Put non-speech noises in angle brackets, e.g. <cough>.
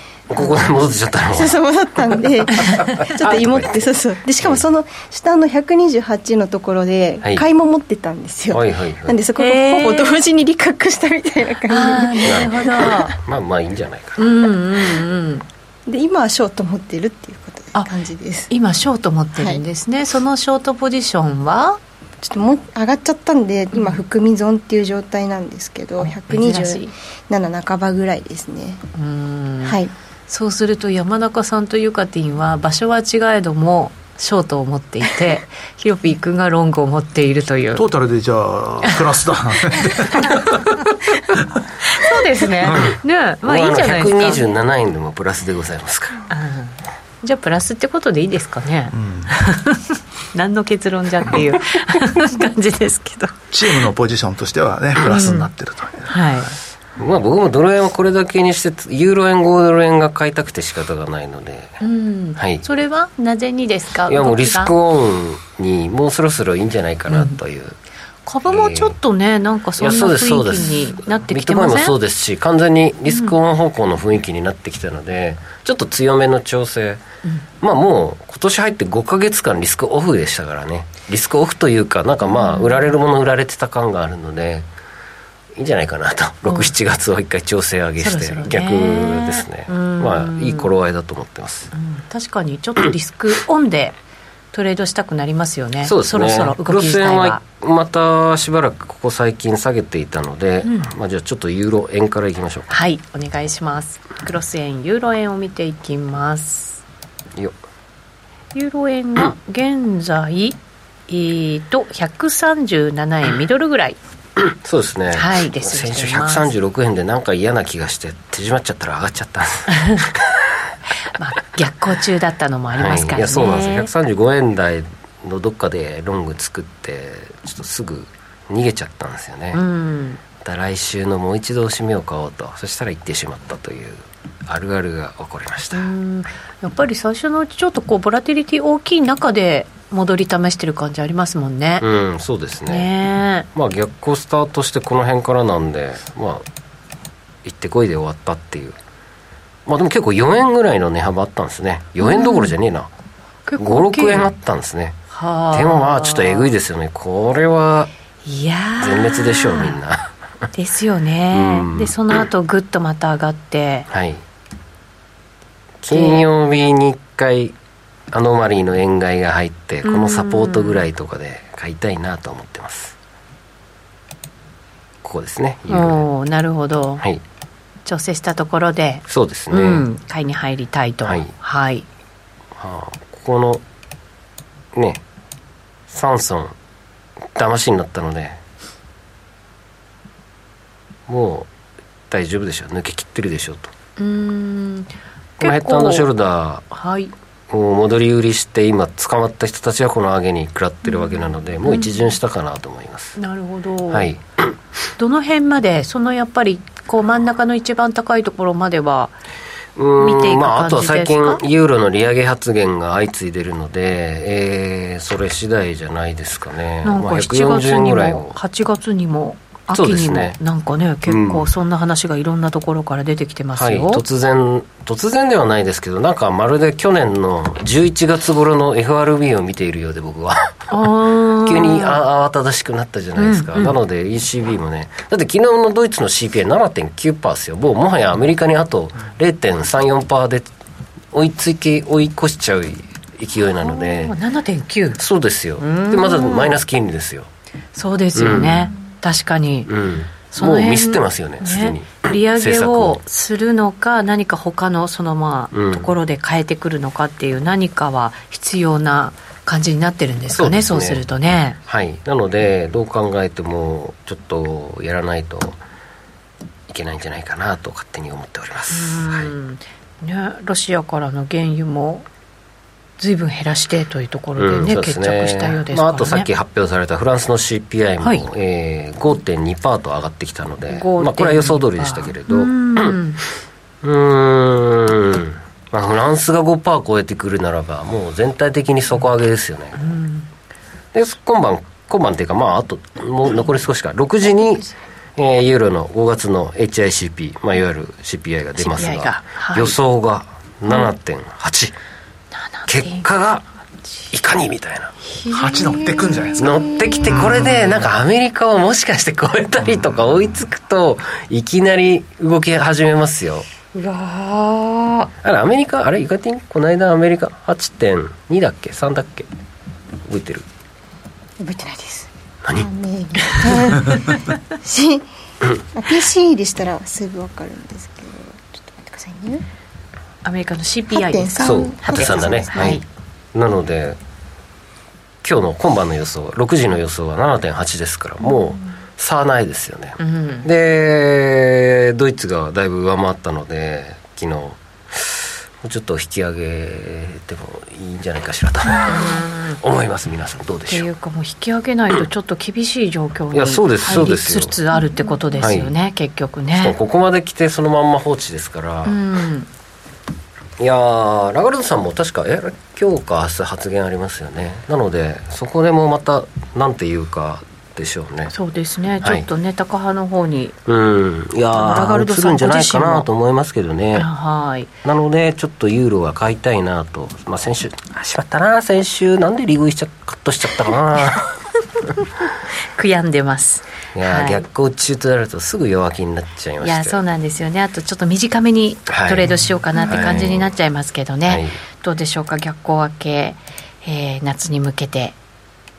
ここで戻ってちゃったのそうそう戻っ <laughs> たんでちょっといもってそうそうでしかもその下の128のところではい買いも持ってたんですよ、はいはいはいなんでそこへーがほぼ同時に利確したみたいな感あーなるほまあまあいいんじゃないかなどうんうんうんじでで今はショート持ってるっていうことあ感じです今ショート持ってるんですね、そのショートポジションはちょっともう上がっちゃったんで今含み損っていう状態なんですけどあ珍しい127半ばぐらいですね、うんはいそうすると山中さんとゆかてぃんは場所は違えどもショートを持ってい <laughs> てヒロピー君がロングを持っているというトータルでじゃあクラスだそうですねねまあいいじゃないですか、僕はあの127円でもプラスでございますからうんじゃあプラスってことでいいですかね、何の結論じゃっていう <laughs> 感じですけど <laughs> チームのポジションとしてはねプラスになってるという、はいまあ僕もドル円はこれだけにしてユーロ円ゴールド円が買いたくて仕方がないのでうん、はいそれはなぜにですかいやもう動リきスがクオンにもうそろそろいいんじゃないかなという、株もちょっとね、なんかそいんなやそうですそう雰で囲気すになってきてビットコイまンもせんそうですし完全にリスクオン方向の雰囲気になってきたので、ちょっと強めの調整、まあもう今年入って5か月間リスクオフでしたからねリスクオフというかなんかまあ売られるもの売られてた感があるのでいいんじゃないかなとうん67月を一回調整上げしてそろそろね逆ですねうんまあいい頃合いだと思ってますうん確かにちょっとリスクオンでトレードしたくなりますよねそうですねそろそろク動ロき自ス体円ははまたしばらくここ最近下げていたので、まあじゃあちょっとユーロ円からいきましょうかはいお願いしますクロス円ユーロ円を見ていきますよユーロ円が現在えーと137円ミドルぐらいそうですね。はいです先週してます136円でなんか嫌な気がして手締まっちゃったら上がっちゃったんです。まあ逆行中だったのも <laughs> ありますからい、いね、やそうなんですよ。135円台のどっかでロング作ってちょっとすぐ逃げちゃったんですよね。うんた来週のもう一度締めを買おうとそしたら行ってしまったというあるあるが起こりました、うんやっぱり最初のうちちょっとこうボラティリティ大きい中で戻り試してる感じありますもんね。うんそうですねねえまあ逆行スタートしてこの辺からなんでまあ行ってこいで終わったっていうまあでも結構4円ぐらいの値幅あったんですね4円どころじゃねえな、結構大きい56円あったんですねはあでもまあちょっとえぐいですよねこれはいやー全滅でしょうみんなですよね、うんでその後ぐっとまた上がってはい金曜日に1回アノマリーの円買いが入ってこのサポートぐらいとかで買いたいなと思ってますここですねユーロおおなるほど、はい調整したところで、そうですね、うん、買いに入りたいとはいはい、ああここのねサンソン騙しになったのでもう大丈夫でしょう抜けきってるでしょうとうーんこのヘッドショルダはいーを戻り売りして今捕まった人たちはこの上げに食らってるわけなので、もう一巡したかなと思います、なるほど、はいどの辺までそのやっぱりこう真ん中の一番高いところまではうーん見ていくまあ、あとは感最じです近かユーロの利上げ発言が相次いでるので、えーそれ次第じゃないですかねなんまかあ7月140にぐらいもを8月にも秋そうでにすも、ねなんかね結うん構そんな話がいろんなところから出てきてますよ、はい、突然突然ではないですけどなんかまるで去年の11月頃の FRB を見ているようで僕はあー急にあ慌ただしくなったじゃないですか、うんうんなので ECB もねだって昨日のドイツの CPI7.9% ですよもうもはやアメリカにあと0.34%で追いつき追い越しちゃう勢いなのでおー7.9そうですよでーんまだマイナス金利ですよ、そうですよね、確かに、うん、そものう辺ミスってますよねねすでに利上げ政策をするのか何か他のそのまあ、うんところで変えてくるのかっていう何かは必要な感じになってるんですかねそそううですすねるとねはい、なのでどう考えてもちょっとやらないといけないんじゃないかなと勝手に思っております、うはい、んねロシアからの原油も随分減らしてというところでね、そう決着したようですからね、まあ、あとさっき発表されたフランスの CPI も、はいえー、5.2%と上がってきたので、 5.2%まあ、これは予想通りでしたけれどううんんーん、まあ、フランスが5%超えてくるならばもう全体的に底上げですよね、で今晩今晩っていうかまああともう残り少しか6時に、えーユーロの5月の HICP、まあ、いわゆる CPI が出ますが CPI がはい予想が7.8、結果がいかにみたいな8乗ってくんじゃないですか乗ってきてこれでなんかアメリカをもしかして超えたりとか追いつくといきなり動き始めますようわあれアメリカあれイカティンこの間アメリカ8.2だっけ3だっけ覚えてる覚えてないです何あ名義し PC でしたらすぐわかるんですけどちょっと待ってくださいねアメリカの CPI ですか3そう8.3 8.3だねですははいいなので今日の今晩の予想6時の予想は7.8ですからもう差はないですよね、うんでドイツがだいぶ上回ったので昨日もうちょっと引き上げてもいいんじゃないかしらと <laughs> 思います皆さんどうでってしいょううかもう引き上げないとちょっと厳しい状況いにやそうですそう入でりすよつつあるってことですよね、結局しかもね。ここまで来てそのまんま放置ですから、うん、いやーラガルドさんも確かえ今日か明日発言ありますよねなのでそこでもまたなんていうかでしょうねそうですね、いちょっとね高派の方に、うんいやーラガルドさん映るんじゃないかご自身なもと思いますけどねはいなのでちょっとユーロは買いたいなと、まあ、先週あしまったな先週なんで利食いしちゃカットしちゃったか <laughs> な悔やんでます。いやー、はい逆行中となるとすぐ弱気になっちゃいまいしてやそうなんですよねあとちょっと短めにはいトレードしようかなって感じになっちゃいますけどね、はいどうでしょうか逆光明け、えー夏に向けて